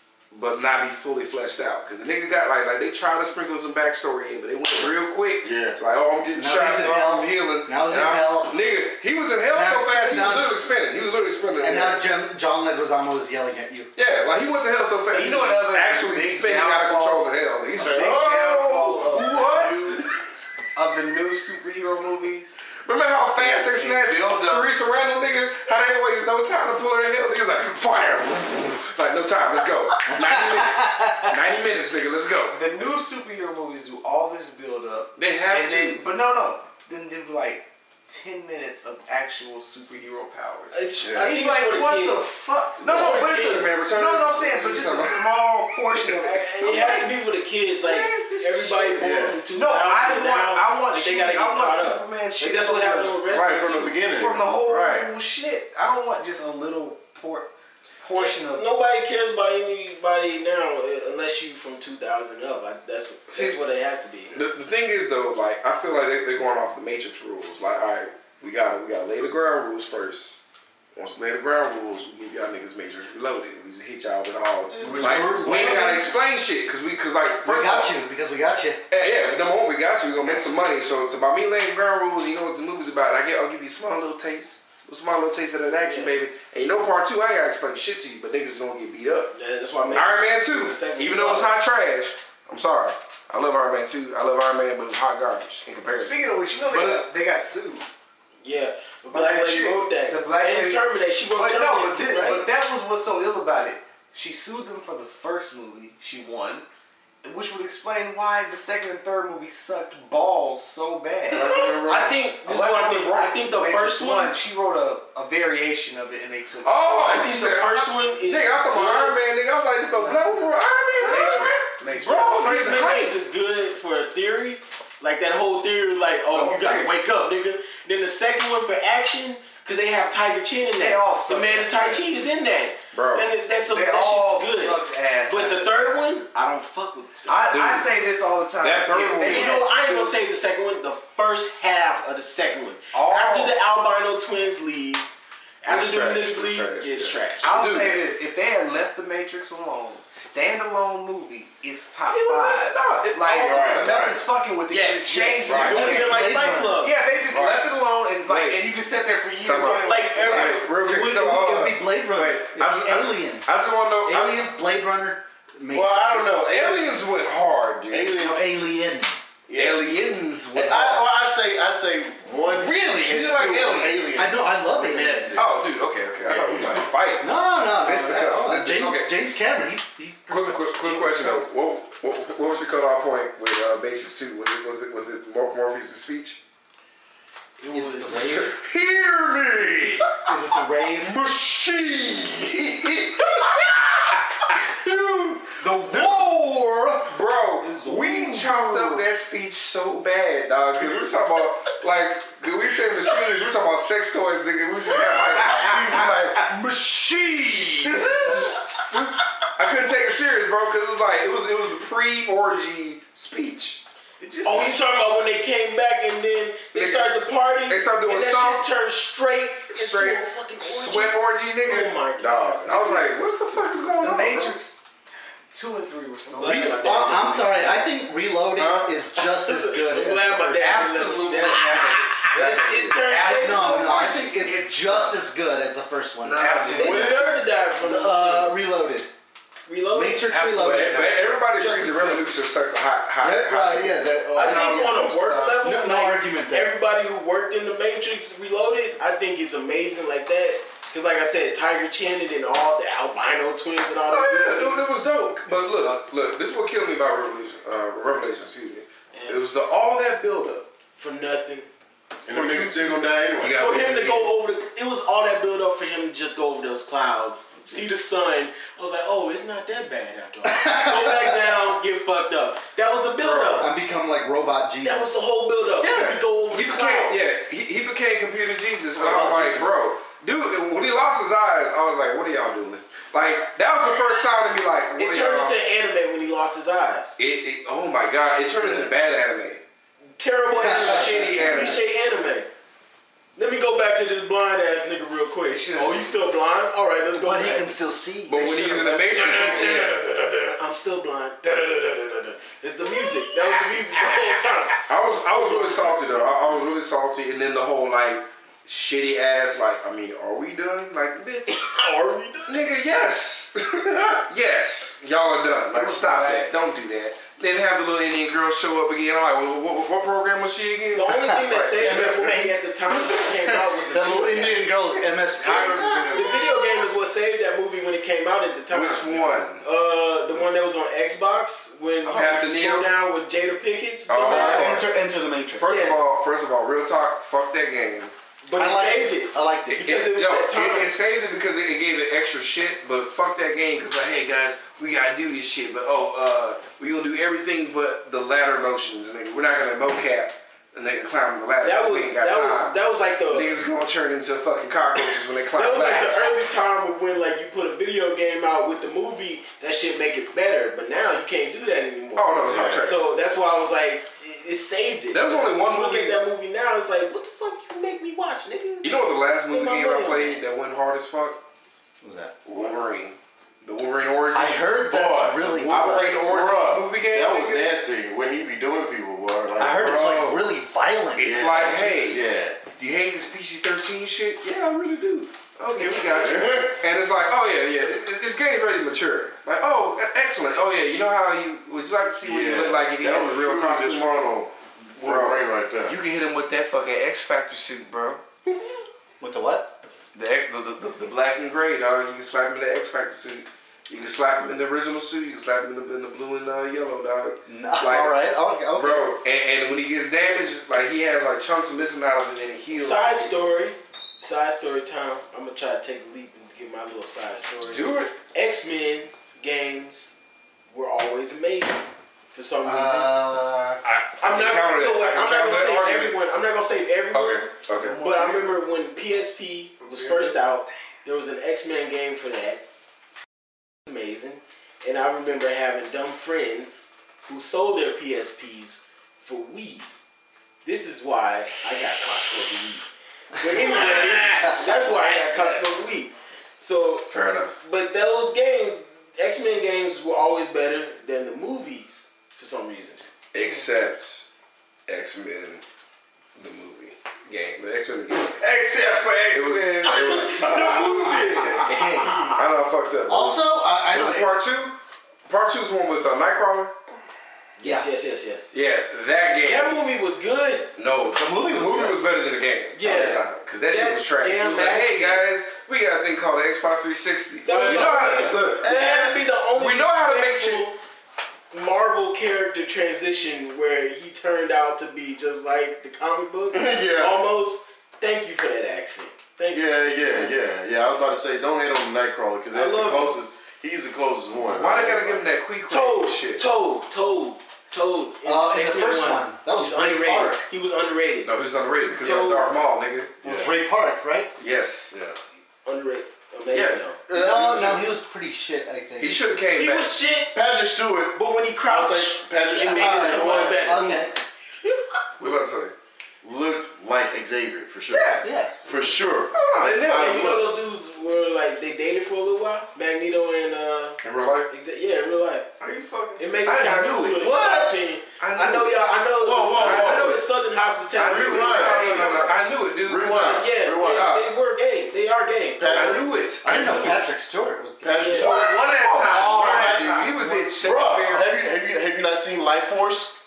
But not be fully fleshed out, cause the nigga got like like they tried to sprinkle some backstory in, but they went real quick. Yeah. it's like oh I'm getting Now shot, he's oh, I'm in hell. healing. Now he's And in I'm- hell. Nigga, he was in hell so Now- fast he was now- literally spinning. He was literally spinning. And now yeah. John, John Leguizamo is yelling at you. yeah, like he went to hell so fast. You he know was another actually big spinning out of downfall- control in hell. He's big like, oh, downfall of- what? Of the new superhero movies, Remember how fast they Big snatched buildup. Teresa Randall, nigga? How they waited no time to pull her in hell? Niggas like fire, like no time. Let's go. Ninety minutes. Ninety minutes, nigga. Let's go. the new superhero movies do all this build up. They have and to. Then, but no, no. Then they like ten minutes of actual superhero powers. It's, I And think you're like, it's for the what kids. the fuck? No, no, but it's a, Man, Return no, of- no. I'm saying, but just a small portion of It has to be for the kids, like Where is this shit? everybody born Yeah. from 2000 No, I to want, now, I want, like, shit, they gotta get I caught want up. Superman Like, shit. that's what from the- happened on wrestling. right from the beginning. from the whole Right. shit. I don't want just a little por- portion of. Nobody cares about anybody now uh, unless you from 2000 up. I, that's that's what it has to be. The, the thing is though, like I feel like they, they're going off the Matrix rules. Like, all right, we gotta we gotta lay the ground rules first. Once we lay the ground rules, we give y'all niggas Matrix Reloaded. We just hit y'all with all. Like, we're- we ain't gotta explain shit because we because like We first got off- you because we got you. Yeah, yeah. Number one, we got you. We gonna make some money. So it's about me laying ground rules. You know what the movie's about. I get I'll give you a small little taste. A small little taste of that action, Yeah. baby. And you know part two, I ain't gotta explain shit to you, but niggas don't get beat up. That- That's why I'm Iron Man 2, even though it's hot trash, I'm sorry. I love Iron Man 2. I love Iron Man, but it's hot garbage in comparison. Speaking of which, you know they, But- got, they got sued. Yeah, the black that lady chick, wrote that. the black and lady- Terminator. She wrote But no, Terminator. but, too, thi- right? but that was what's so ill about it. She sued them for the first movie. She won, which would explain why the second and third movie sucked balls so bad. I think this is what I think. I think the Matrix first one. She wrote a, a variation of it, and they took. oh, it. I think the said, first I- one is. Nigga, I was talking about Iron Man, nigga. I was like, nigga, Black Widow, Iron Man, Iron Man. Matrix. Bro, I was First getting hyped. Matrix is good for a theory, like that whole theory, like oh you gotta wake up, nigga. Then the second one for action, cause they have Tiger Chin in They that. all suck. the man of Tai Chi is in that. Bro. and it- that's a, They that all shit's good. sucked ass. But the third one, I don't fuck with. I, That. I Dude. say this all the time. That third If one they was- you had- know, I ain't gonna say the second one. The first half of the second one, Oh. after the albino twins leave, After trash. doing this It's league, trash. it's Yeah. trash. I'll Dude. say this: if they had left the Matrix alone, standalone movie, it's top It would- five. no, it- like all right, all nothing's fucking with it. Yes, It's yes, changed. right. the It would've been game. like Fight Club. Yeah, they just Right. left it alone and like, Wait. and you just sat there for years. Talk about- going, Like every Alright, real quick, It would, so, hold it would on. be Blade Runner. Wait, I just- I just- Alien. I just want to know. I- Alien, Blade Runner, Matrix. Well, I don't know. Alien. aliens went hard, dude. Alien. No, Alien. Yeah. Aliens I, went hard. well, I say I say one. Really? and You like two are aliens? I know, I love Alien. Yes. Oh, dude. Okay, okay. I thought we were gonna fight. No, no, no. Fist no, cuffs. no. This- James, okay. James Cameron, he's, he's Quick, quick, quick question though. What, what, what was your cutoff point with uh, Matrix Two? Was it was it was it Mor- Morpheus' speech? It was Is it Hear me, the rave? machine. The war! Bro, we chopped up that speech so bad, dog. Cause we were talking about like, cause we say machines, we were talking about sex toys, nigga. We just got like, we just like machines. I couldn't take it serious, bro, cause it was like it was it was the pre-orgy speech. It just Oh, you talking about when they came back and then they Nigga, started the party? they started doing and that stomp. shit turned straight into straight a fucking orgy. sweat orgy, nigga. Oh my Dog, I was like, what the fuck is going on? bro? The Matrix two and three were so. Glad my bad. dad- I'm sorry, I think reloading is just as good I'm as glad my dad didn't Absolutely understand. haven't. That's It, it turned I, straight no, into no, I orgy. think it's, It's- just as good as the first one. Absolutely. What is that? Died from the Uh, machines. reloaded. Reload. Matrix But, Reloaded. eh, but everybody agrees Justice the revolution sucked a hot, hot, Right, hot. right, yeah. That, I think oh, on a work sucks. level, No- no like, argument there. Everybody who worked in the Matrix Reloaded, I think is amazing like that. Cause like I said, Tiger Channing and all the albino twins and all Oh that. yeah, it, it was dope. But look, look, this is what killed me about Revolution, uh, Revelation. Excuse me. It was the all that build up. for nothing. And the niggas still gonna die anyway. Yeah. For him to go over, the, it was all that build up for him to just go over those clouds, see the sun. I was like, oh, it's not that bad after all. go back down, get fucked up. That was the build up. I become like Robot Jesus. That was the whole build up. Yeah. he, go over the became clouds. yeah, he, he became computer Jesus. And I was like, bro, dude, when he lost his eyes, I was like, what are y'all doing? Like that was the first time to be like, what are It y'all? turned into anime when he lost his eyes. it, it, oh my god, it turned into bad anime. Terrible anime. Shitty anime. Cliche anime. Let me go back to this blind ass nigga real quick. should've- Oh, you still blind? All right, let's go but he back. can still see. But when he was in the Matrix, yeah. I'm still blind. It's the music. That was the music the whole time. I was I was really salty though. I, I was really salty, and then the whole like shitty ass like I mean, are we done? Like bitch, Are we done? nigga, yes, yes, y'all are done. Like stop that, don't do that. Then have the little Indian girl show up again. I'm like, well, what, what, what program was she again? The only thing that Right. saved that movie at the time that it came out was the That little Indian girl's MS Paint. The video game is what saved that movie when it came out at the time. Which one? Oh, Uh, the one that was on Xbox when you Half the Neo? slow down with Jada Pickett. Oh, dumbass. okay. Enter, enter the Matrix. First of Yes. all, first of all, real talk, fuck that game. But I it liked saved it. I liked it. Because it was yo, that time. It, it saved it because it, it gave it extra shit, but fuck that game. Cause like, hey guys, we gotta do this shit, but oh, uh, we gonna do everything but the ladder motions, nigga. We're not gonna mocap and they climb the ladder. that we was ain't got that time. was that was like the Niggas gonna turn into fucking cockroaches when they climb that was like the ladders. early time of when like you put a video game out with the movie that shit make it better. But now you can't do that anymore. Oh, no, it's not true. So that's why I was like, it, it saved it. There was only one You look movie- at that movie now. It's like, what the fuck you make me watch, nigga? you know what the last movie Put my game I money on played that went hard as fuck? What was that? Wolverine. The Wolverine Origins. I heard that's Boy, really. I I, like- Bruh, movie game, That was nigga. nasty. When he be doing people, boy. Like, heard it's bro. like really violent. It's like, hey, Yeah. Do you hate the species 13 shit? Yeah, I really do. Okay, we got you. and it's like, oh yeah, yeah, th- th- this game's ready to mature. Like, oh, e- excellent. Oh yeah, you know how you would you like to see what you Yeah. look like if you That had was a real truly costume on? disgruntled Wolverine right there. You can hit him with that fucking X Factor suit, bro. With the what? The, X- the, the, the, the black and gray, dog. You can slap him in the X Factor suit. You can slap him in the original suit. You can slap him in the, in the blue and uh, yellow, dog. No, all right. Okay. okay. Bro, and, and when he gets damaged, like he has like chunks missing out of it and it heals. Side story, side story time. I'm gonna try to take a leap and give my little side story. Do it. X Men games were always amazing for some reason. Uh, I, I'm not counter gonna, that- no, I can I'm not counter gonna that save argument. everyone. I'm not gonna save everyone. Okay, okay. But I remember when PSP was first out, there was an X Men game for that. It was Amazing, and I remember having dumb friends who sold their PSPs for weed. This is why I got caught smoking weed. But anyways, that's why I got cussed over the week. So Fair enough. But those games, X Men games, were always better than the movies for some reason. Except X Men, the movie game, the X Men game. Except for X Men, it was the movie. I know I fucked up. Also, I, I was it know. part two? Part two is one with uh, Nightcrawler. Yes, yes, yes, yes. Yeah, that game. That movie was good. No, the movie, was, movie was better than the game. Yeah. because that, shit That was trash. It damn was like, hey accent. guys, we got a thing called the Xbox 360. That was you know how to, okay. look, That had to be the only. We know how to make respectful Marvel character transition where he turned out to be just like the comic book. Yeah. Almost. Thank you for that accent. Thank you. Yeah, yeah, yeah, yeah. I was about to say, don't hate on Nightcrawler because that's the love him. closest. He's the closest one. why they gotta give him that quick Toad, shit? Toad, Toad, Toad. in Uh, in the X-Men first one, that was He's Ray underrated. Park. He was underrated. No, he was underrated because of Toad. Darth Maul, nigga. It was Ray Park, right? Yes. Yeah. Underrated. Amazing Yeah. Uh, No, though. no, he was pretty shit. I think. He should have came He back. was shit, Patrick Stewart. but when he crouched, I'll say Patrick it made Stewart. it so much better. Okay. we about to say. Looked like Xavier for sure. Yeah. For sure. Oh, they I And you look. know those dudes were like they dated for a little while. Magneto and uh, In real life. exa- yeah, in real life. Are you fucking? It makes I it kind of knew it. cool. in my opinion. I knew I know it. y'all. I know. Whoa, the, whoa, I whoa. know the Southern I hospitality. knew it. Rewind. I knew it, dude. Rewind. Yeah, Rewind. they, they were gay. They are gay. I Patrick, knew it. I didn't know Patrick Stewart was. Gay. Patrick Yeah. Stewart. One at a time. Oh, One one at at a a time. He was in Bruh, Shakespeare. have you have you have you not seen Life Force?